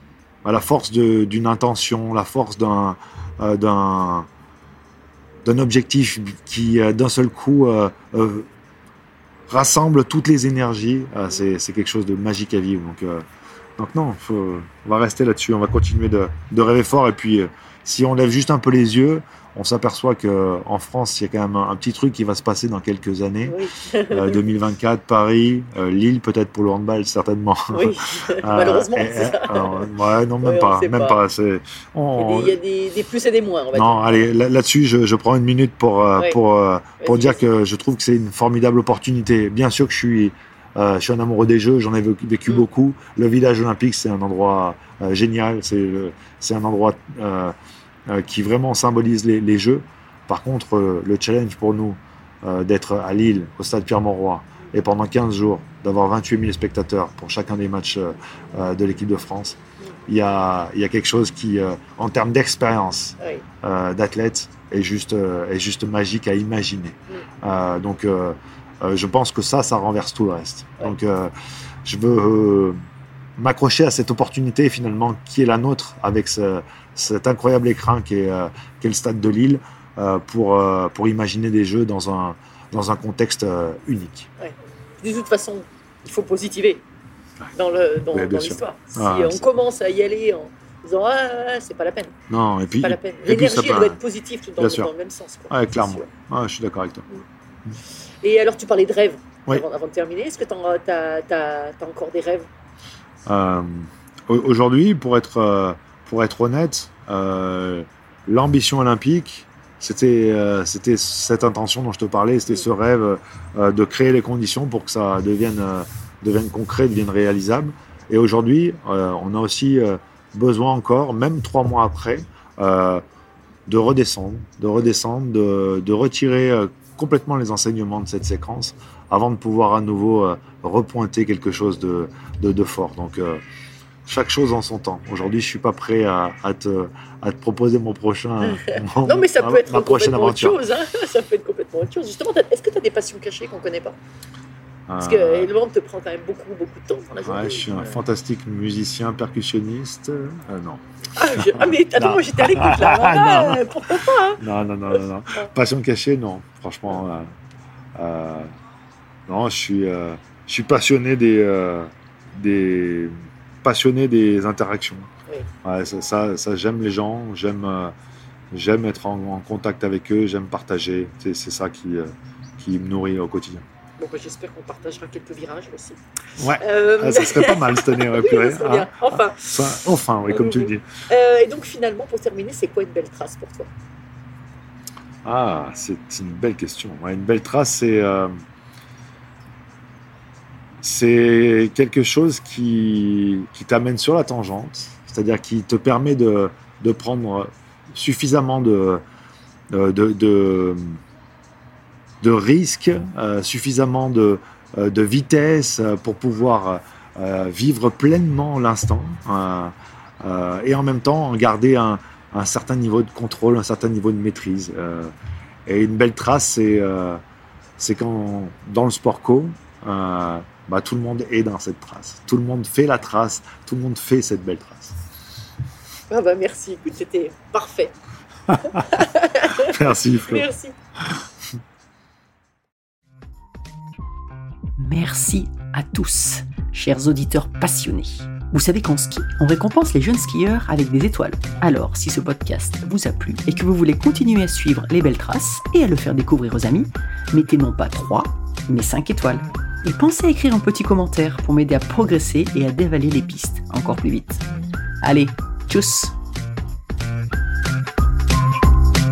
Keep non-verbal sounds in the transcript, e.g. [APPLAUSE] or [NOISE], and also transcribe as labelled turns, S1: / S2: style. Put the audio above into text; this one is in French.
S1: à la force d'une intention, la force d'un objectif qui d'un seul coup rassemble toutes les énergies. C'est quelque chose de magique à vivre. Donc, non, on va rester là-dessus, on va continuer de, rêver fort. Et puis, si on lève juste un peu les yeux, on s'aperçoit que en France, il y a quand même un, un petit truc qui va se passer dans quelques années.
S2: Oui,
S1: Euh, 2024, Paris, euh, Lille peut-être pour le handball, certainement.
S2: oui. [LAUGHS] [LAUGHS]
S1: Euh,
S2: malheureusement.
S1: et- alors, ouais, non, même pas, même
S2: pas.
S1: pas. on-
S2: y a des, il y a des- des plus et des moins, on va
S1: non,
S2: dire.
S1: allez, là- là-dessus, je, je prends une minute pour, euh, pour, euh, pour dire que je trouve que c'est une formidable opportunité. Bien sûr que je suis, euh, je suis un amoureux des Jeux, j'en ai vécu,
S2: Mm.
S1: beaucoup. Le village olympique, c'est un endroit euh, génial, c'est un endroit euh, euh, qui vraiment symbolise les, les Jeux. Par contre, euh, le challenge pour nous euh, d'être à Lille, au stade Pierre-Mauroy, et pendant 15 jours, d'avoir 28 000 spectateurs pour chacun des matchs euh, euh, de l'équipe de France, il y a, il y a quelque chose qui, euh, en termes d'expérience,
S2: Oui.
S1: euh, d'athlètes est juste, euh, est juste magique à imaginer. Euh, donc, euh, euh, je pense que ça, ça renverse tout le reste. Donc, euh, je veux euh, m'accrocher à cette opportunité finalement qui est la nôtre avec ce- cet incroyable écran qui est, euh, qui est le stade de Lille euh, pour, euh, pour imaginer des jeux dans un, dans un contexte unique.
S2: De toute façon, il faut positiver dans
S1: Ouais,
S2: l'histoire. Si
S1: Ah,
S2: on
S1: c'est-
S2: commence à y aller en disant ah c'est pas la peine,
S1: Non, et puis,
S2: pas la peine. L'énergie elle doit être positive tout dans, le-
S1: sûr.
S2: dans le même sens. quoi.
S1: Ouais, clairement. Ah, je suis d'accord avec toi.
S2: Et alors tu parlais de rêves
S1: Oui.
S2: avant, avant de terminer. Est-ce que tu as, encore des rêves?
S1: Euh, au- Aujourd'hui, pour être, pour être honnête, euh, l'ambition olympique, c'était euh, c'était cette intention dont je te parlais, c'était ce rêve euh, de créer les conditions pour que ça devienne, concret, devienne réalisable. Et aujourd'hui, on a aussi besoin encore, même trois mois après, de redescendre, de redescendre, de, retirer complètement les enseignements de cette séquence avant de pouvoir à nouveau repointer quelque chose de, de, fort. Donc, chaque chose en son temps. Aujourd'hui, je suis pas prêt à, à, te, à te proposer mon prochain. [LAUGHS] mon-
S2: Non, mais ça peut être
S1: ma
S2: complètement autre chose. hein. [LAUGHS] Ça peut être complètement autre chose. Justement, est-ce que tu as des passions cachées qu'on connaît pas? Parce que
S1: Euh,
S2: le monde te prend quand même beaucoup, beaucoup de temps dans la journée.
S1: ouais, je suis un fantastique musicien, percussionniste. Euh, non.
S2: Ah, je- ah, mais attends,
S1: Non.
S2: moi j'étais à l'écoute là. [LAUGHS] Ah, pourquoi pas hein
S1: non, non, non, non, non. Passion cachée, non. Franchement, euh, euh, non, je suis, je suis passionné des, des, passionné des interactions.
S2: Oui.
S1: Ouais, ça, ça, ça, j'aime les gens, j'aime, euh, j'aime être en, en contact avec eux, j'aime partager. C'est, ça qui, euh, qui me nourrit au quotidien.
S2: Bon, bah, j'espère qu'on partagera quelques virages aussi.
S1: Ouais.
S2: Euh,
S1: Ah, ça serait pas mal cette année, [LAUGHS]
S2: oui,
S1: purée,
S2: ça serait
S1: hein.
S2: bien. Enfin.
S1: Ça, enfin, oui, comme tu le dis.
S2: Euh, et donc finalement, pour terminer, c'est quoi une belle trace pour toi?
S1: Ah, c'est une belle question. Ouais, une belle trace, c'est euh, c'est quelque chose qui, qui t'amène sur la tangente, c'est-à-dire qui te permet de, de prendre suffisamment de, de, de, de, risques, euh, suffisamment de, euh, de vitesse euh, pour pouvoir euh, vivre pleinement l'instant euh, euh, et en même temps garder un, un certain niveau de contrôle, un certain niveau de maîtrise. euh, et une belle trace, c'est euh, quand dans le sport co, euh, bah, tout le monde est dans cette trace. Tout le monde fait la trace, tout le monde fait cette belle trace.
S2: ah bah merci, écoute, c'était parfait. [LAUGHS]
S1: Merci Flo.
S2: Merci.
S3: Merci à tous, chers auditeurs passionnés. Vous savez qu'en ski, on récompense les jeunes skieurs avec des étoiles. Alors, si ce podcast vous a plu et que vous voulez continuer à suivre les belles traces et à le faire découvrir aux amis, mettez non pas 3, mais 5 étoiles. Et pensez à écrire un petit commentaire pour m'aider à progresser et à dévaler les pistes encore plus vite. Allez, tchuss